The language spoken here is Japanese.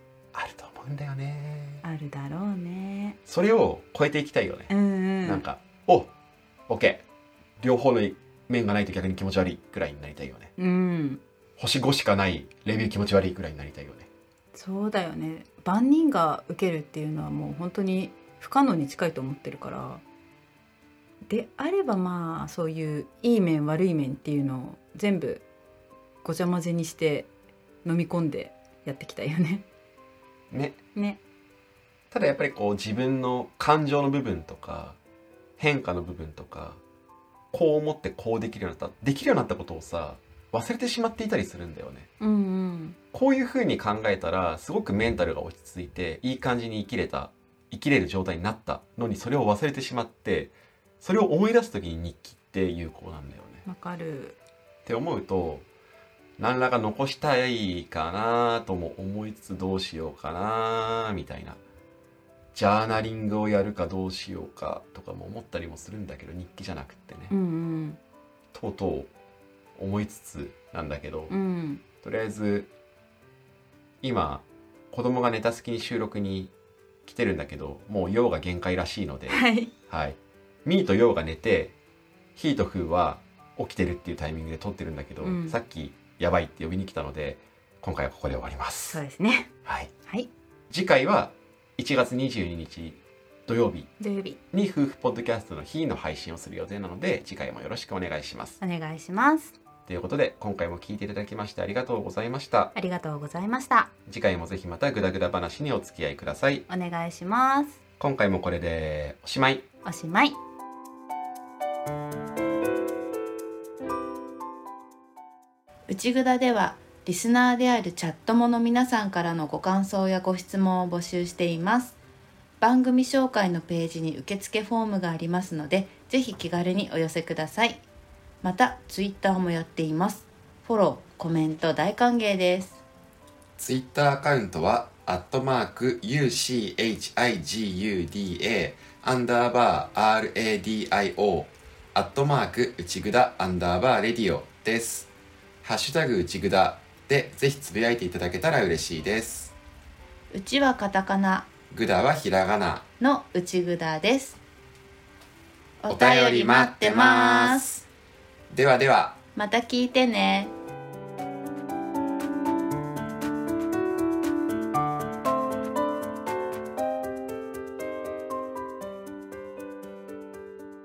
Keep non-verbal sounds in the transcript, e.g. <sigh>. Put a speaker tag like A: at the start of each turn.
A: あると思うんだよね
B: あるだろうね
A: それを超えていきたいよね
B: う、んうん
A: なんかおオッケー両方の面がないと逆に気持ち悪いくらいになりたいよね
B: うん
A: 星5しかないレビュー気持ち悪いくらいになりたいよね
B: そうだよね万人が受けるっていうのはもう本当に不可能に近いと思ってるからであればまあそういういい面悪い面っていうのを全部ごちゃ混ぜにして飲み込んでやっていきたいよね。
A: ね
B: <laughs> ね。
A: ただやっぱりこう自分の感情の部分とか変化の部分とかこう思ってこうできるようになったできるようになったことをさ忘れてしまっていたりするんだよね
B: うんうん。
A: こういう風に考えたらすごくメンタルが落ち着いていい感じに生きれた生きれる状態になったのにそれを忘れてしまってそれを思い出す時に日記って有効なんだよね。
B: わかる。
A: って思うと何らか残したいかなとも思いつつどうしようかなみたいなジャーナリングをやるかどうしようかとかも思ったりもするんだけど日記じゃなくってね、
B: うん
A: とうとう思いつつなんだけど、
B: うん。うん。
A: とりあえず今子供が寝た隙に収録に来てるんだけどもう陽が限界らしいの
B: <laughs>
A: で、
B: はい。
A: はい、ミーと陽が寝てヒーとフーは起きてるっていうタイミングで撮ってるんだけど、
B: うん
A: さっきやばいって呼びに来たので今回はここで終わります。
B: そうですね。
A: はい、
B: はい。
A: 次回は1月22日土曜日
B: 土曜日
A: に夫婦ポッドキャストの日の配信をする予定なので次回もよろしくお願いします。
B: お願いします。
A: ということで今回も聞いていただきましてありがとうございました。
B: ありがとうございました。
A: 次回もぜひまたグダグダ話にお付き合いください
B: お願いします。
A: 今回もこれでおしまい
B: おしまい。
C: 内ぐだではリスナーであるチャットもの皆さんからのご感想やご質問を募集しています番組紹介のページに受付フォームがありますのでぜひ気軽にお寄せくださいまたツイッターもやっていますフォローコメント大歓迎です
A: ツイッターアカウントはアットマーク UCHIGUDA アンダーバー RADIO アットマーク内ぐだアンダーバーレディオです。ハッシュタグ内ぐだでぜひつぶやいていただけたら嬉しいです。
C: うちはカタカナ
A: ぐだはひらがな。
C: の内ぐだです。。
A: お便り待ってますではでは。
C: また聞いてね。